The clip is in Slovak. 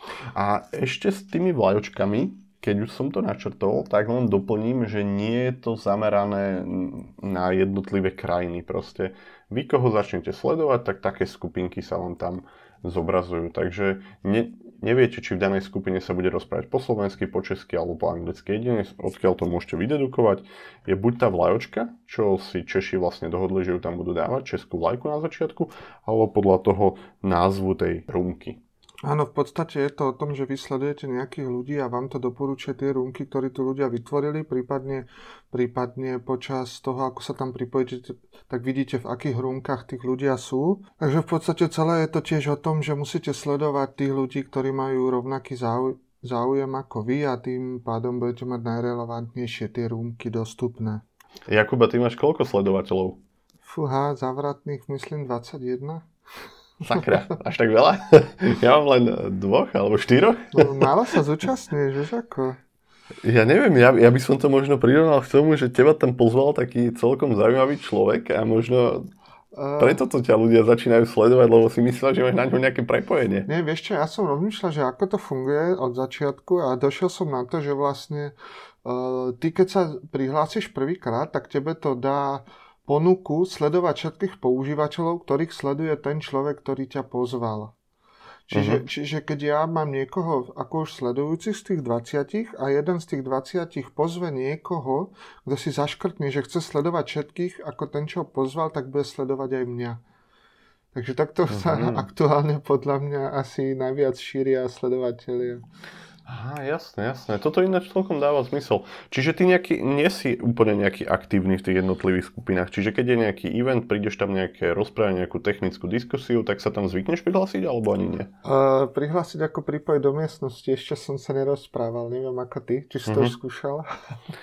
A ešte s tými vlajočkami, keď už som to načrtol, tak len doplním, že nie je to zamerané na jednotlivé krajiny. Proste vy, koho začnete sledovať, tak také skupinky sa vám tam zobrazujú. Takže ne, neviete, či v danej skupine sa bude rozprávať po slovensky, po česky alebo po anglicky. Jedine, odkiaľ to môžete vydedukovať, je buď tá vlajočka, čo si Češi vlastne dohodli, že ju tam budú dávať, českú vlajku na začiatku, alebo podľa toho názvu tej rúmky. Áno, v podstate je to o tom, že vy sledujete nejakých ľudí a vám to doporučuje tie rúmky, ktoré tu ľudia vytvorili, prípadne, prípadne počas toho, ako sa tam pripojíte, tak vidíte, v akých rúmkach tých ľudia sú. Takže v podstate celé je to tiež o tom, že musíte sledovať tých ľudí, ktorí majú rovnaký záujem, záujem ako vy a tým pádom budete mať najrelevantnejšie tie rúmky dostupné. Jakuba, ty máš koľko sledovateľov? Fúha, zavratných myslím 21. Sakra, až tak veľa? Ja mám len dvoch alebo štyroch. No, málo sa zúčastňuješ, vieš ako? Ja neviem, ja, ja by som to možno prirovnal k tomu, že teba tam pozval taký celkom zaujímavý človek a možno preto to ťa ľudia začínajú sledovať, lebo si myslel, že máš na ňo nejaké prepojenie. Nie, vieš čo, ja som rozmýšľal, že ako to funguje od začiatku a došiel som na to, že vlastne uh, ty keď sa prihlásiš prvýkrát, tak tebe to dá ponuku sledovať všetkých používateľov, ktorých sleduje ten človek, ktorý ťa pozval. Čiže, uh-huh. čiže keď ja mám niekoho ako už sledujúci z tých 20 a jeden z tých 20 pozve niekoho, kto si zaškrtne, že chce sledovať všetkých, ako ten, čo pozval, tak bude sledovať aj mňa. Takže takto uh-huh. sa aktuálne podľa mňa asi najviac šíria sledovateľia. Aha, jasné, jasné. Toto ináč celkom dáva zmysel. Čiže ty nejaký, nie si úplne nejaký aktívny v tých jednotlivých skupinách. Čiže keď je nejaký event, prídeš tam nejaké rozprávanie, nejakú technickú diskusiu, tak sa tam zvykneš prihlásiť alebo ani nie? Uh, prihlásiť ako prípoj do miestnosti, ešte som sa nerozprával. Neviem ako ty, či si to uh-huh. už skúšal?